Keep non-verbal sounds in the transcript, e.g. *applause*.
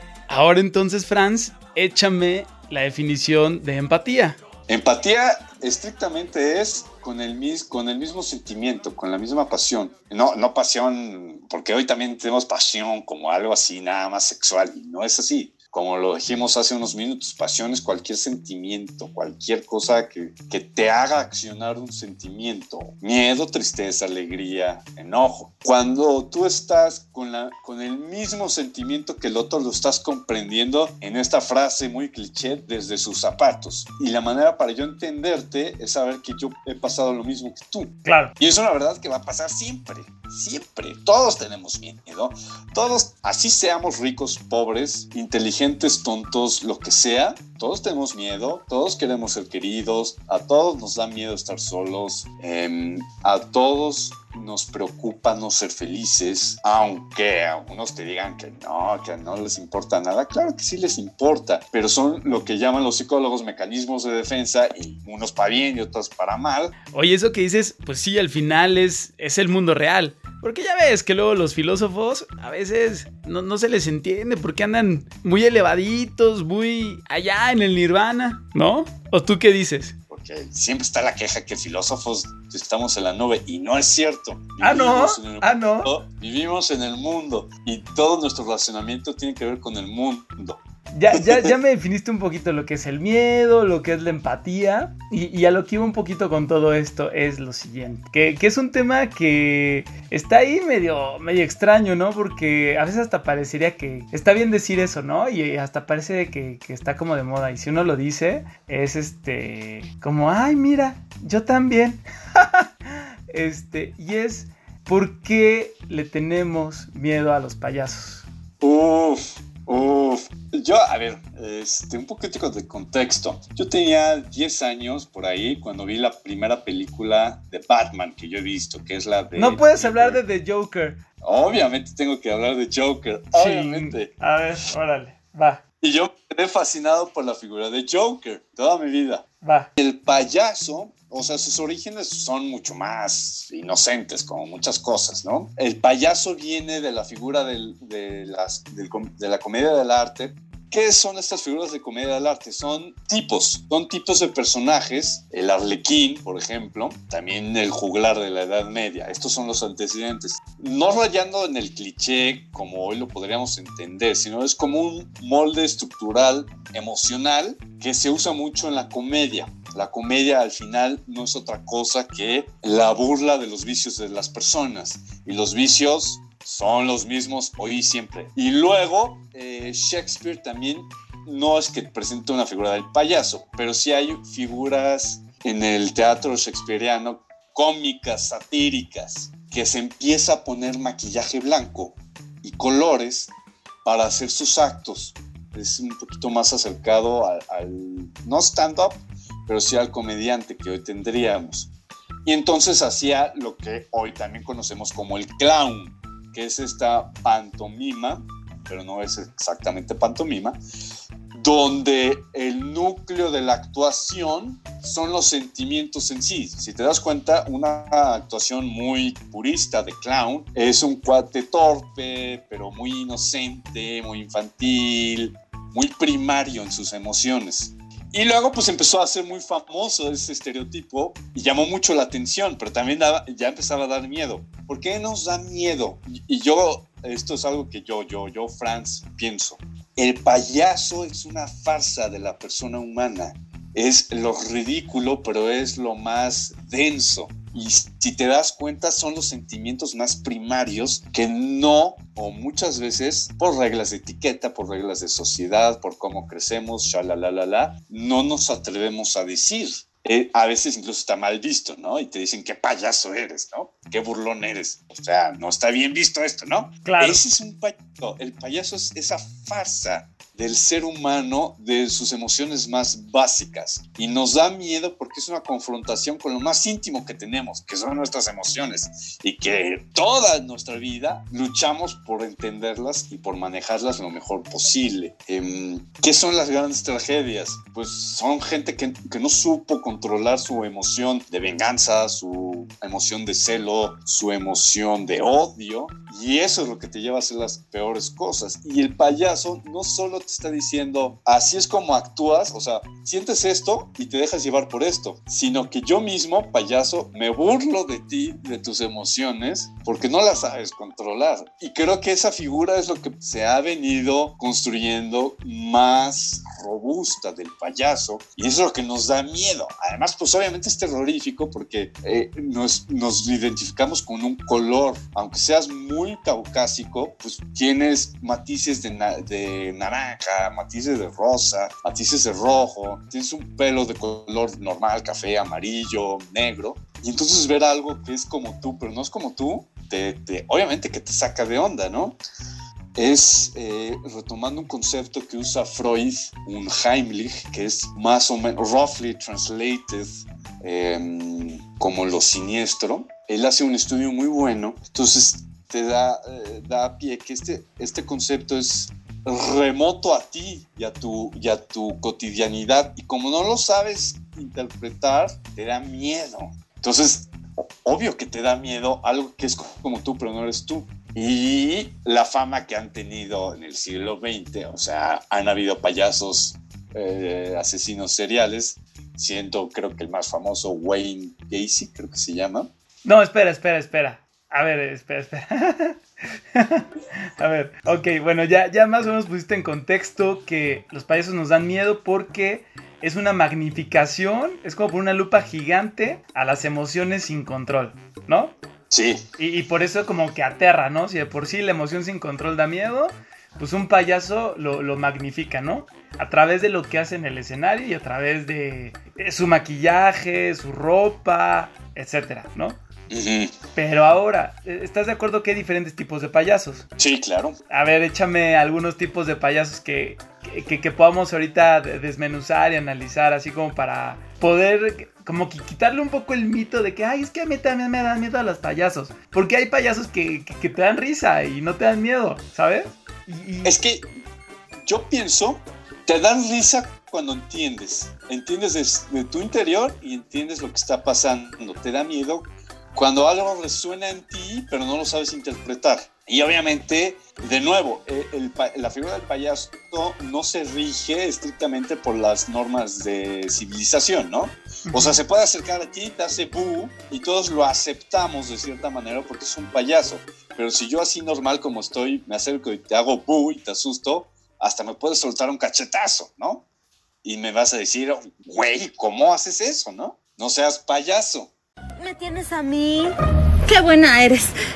Ahora entonces, Franz, échame la definición de empatía. Empatía estrictamente es con el, mis, con el mismo sentimiento, con la misma pasión. No, no pasión, porque hoy también tenemos pasión como algo así, nada más sexual, y no es así como lo dijimos hace unos minutos, pasión es cualquier sentimiento, cualquier cosa que, que, te haga accionar un sentimiento, miedo, tristeza, alegría, enojo. Cuando tú estás con, la, con el mismo sentimiento que el otro lo estás comprendiendo en esta frase muy cliché desde sus zapatos. Y la manera para yo entenderte es saber que yo he pasado lo mismo que tú. Claro. Y eso es una verdad que va a pasar siempre, siempre. Todos tenemos miedo. Todos, así seamos ricos, pobres, inteligentes tontos, lo que sea, todos tenemos miedo, todos queremos ser queridos, a todos nos da miedo estar solos, em, a todos nos preocupa no ser felices, aunque algunos te digan que no, que no les importa nada. Claro que sí les importa, pero son lo que llaman los psicólogos mecanismos de defensa y unos para bien y otros para mal. Oye, eso que dices, pues sí, al final es, es el mundo real. Porque ya ves que luego los filósofos a veces no, no, se les entiende porque andan muy elevaditos, muy allá en el nirvana, ¿no? ¿O tú qué dices? Porque siempre está la queja que filósofos estamos en la nube y no es cierto. ah, no. Ah, no. Vivimos en el mundo y todo nuestro relacionamiento tiene que ver con el mundo. Ya, ya, ya me definiste un poquito lo que es el miedo, lo que es la empatía. Y, a lo que iba un poquito con todo esto es lo siguiente. Que, es un tema que está ahí medio, medio extraño, ¿no? Porque a veces hasta parecería que está bien decir eso, ¿no? Y hasta parece que, que está como de moda. Y si uno lo dice, es este. como, ay, mira, yo también. *laughs* este, y es. ¿Por qué le tenemos miedo a los payasos? Uf. Uf, yo, a ver, este, un poquito de contexto. Yo tenía 10 años por ahí cuando vi la primera película de Batman que yo he visto, que es la de... No puedes hablar de The Joker. Obviamente tengo que hablar de Joker, obviamente. A ver, órale, va. Y yo quedé fascinado por la figura de Joker toda mi vida. Va. El payaso o sea, sus orígenes son mucho más inocentes, como muchas cosas, ¿no? El payaso viene de la figura del- de, las, del de la comedia del arte. ¿Qué son estas figuras de comedia del arte? Son tipos, son tipos de personajes. El arlequín, por ejemplo, también el juglar de la Edad Media. Estos son los antecedentes. No rayando en el cliché como hoy lo podríamos entender, sino es como un molde estructural emocional que se usa mucho en la comedia. La comedia al final no es otra cosa que la burla de los vicios de las personas. Y los vicios son los mismos hoy y siempre. Y luego eh, Shakespeare también no es que presente una figura del payaso, pero sí hay figuras en el teatro shakespeariano cómicas, satíricas, que se empieza a poner maquillaje blanco y colores para hacer sus actos. Es un poquito más acercado al- no stand-up, pero sí al comediante que hoy tendríamos. Y entonces hacía lo que hoy también conocemos como el clown, que es esta pantomima, pero no es exactamente pantomima, donde el núcleo de la actuación son los sentimientos en sí. Si te das cuenta, una actuación muy purista de clown es un cuate torpe, pero muy inocente, muy infantil, muy primario en sus emociones. Y luego pues empezó a ser muy famoso ese estereotipo y llamó mucho la atención, pero también ya empezaba a dar miedo. ¿Por qué nos da miedo? Y yo, esto es algo que yo, yo, yo, Franz, pienso. El payaso es una farsa de la persona humana. Es lo ridículo, pero es lo más denso. Y si te das cuenta, son los sentimientos más primarios que no, o muchas veces, por reglas de etiqueta, por reglas de sociedad, por cómo crecemos, la no nos atrevemos a decir. Eh, a veces incluso está mal visto, ¿no? Y te dicen qué payaso eres, ¿no? Qué burlón eres. O sea, no está bien visto esto, ¿no? Claro. Ese es un payaso. El payaso es esa farsa del ser humano, de sus emociones más básicas. Y nos da miedo porque es una confrontación con lo más íntimo que tenemos, que son nuestras emociones. Y que toda nuestra vida luchamos por entenderlas y por manejarlas lo mejor posible. Em, ¿Qué son las grandes tragedias? Pues son gente que, que no supo controlar su emoción de venganza, su emoción de celo, su emoción de odio. Y eso es lo que te lleva a hacer las peores cosas. Y el payaso no solo te está diciendo, así es como actúas, o sea, sientes esto y te dejas llevar por esto, sino que yo mismo, payaso, me burlo de ti, de tus emociones, porque no las sabes controlar. Y creo que esa figura es lo que se ha venido construyendo más robusta del payaso y eso es lo que nos da miedo. Además, pues obviamente es terrorífico porque eh, nos, nos identificamos con un color, aunque seas muy caucásico, pues tienes matices de, na- de naranja, matices de rosa, matices de rojo, tienes un pelo de color normal, café, amarillo, negro, y entonces ver algo que es como tú, pero no es como tú, te, te- obviamente que te saca de onda, ¿no? es eh, retomando un concepto que usa Freud, un Heimlich, que es más o menos roughly translated em, como lo siniestro. Él hace un estudio muy bueno, entonces te da, eh, da pie que este, este concepto es remoto a ti y a, tu, y a tu cotidianidad y como no lo sabes interpretar, te da miedo. Entonces, obvio que te da miedo algo que es como tú, pero no eres tú. Y la fama que han tenido en el siglo XX, o sea, han habido payasos eh, asesinos seriales, siendo creo que el más famoso Wayne Gacy, creo que se llama. No, espera, espera, espera. A ver, espera, espera. *laughs* *laughs* A ver, ok, bueno, ya, ya más o menos pusiste en contexto que los payasos nos dan miedo porque es una magnificación, es como por una lupa gigante a las emociones sin control, ¿no? Sí, Y, y por eso como que aterra, ¿no? Si de por sí la emoción sin control da miedo, pues un payaso lo, lo magnifica, ¿no? A través de lo que hace en el escenario y a través de eh, su maquillaje, su ropa, etcétera, ¿no? Pero ahora, eh, ¿estás de acuerdo que hay diferentes tipos de payasos? sí, claro. A ver, échame algunos tipos de payasos que, que, que- que podamos ahorita de- desmenuzar y analizar, así como para poder como que quitarle un poco el mito de que, ay, es que a mí también me dan miedo a los payasos. Porque hay payasos que, que- te dan risa y no te dan miedo, ¿sabes? Y, y- Es que yo pienso, te dan risa cuando entiendes. Entiendes de, tu interior y entiendes lo que está pasando. Te da miedo cuando algo resuena en ti, pero no lo sabes interpretar. Y obviamente, de nuevo, eh, la figura del payaso no se rige estrictamente por las normas de civilización, ¿no? O sea, se puede acercar a ti, te hace bu y todos lo aceptamos de cierta manera porque es un payaso. Pero si yo así normal como estoy, me acerco y te hago bu y te asusto, hasta me puedes soltar un cachetazo, ¿no? Y me vas a decir, güey, ¿cómo haces eso, no? No seas payaso. ¿Me tienes a mí? ¡Qué buena eres!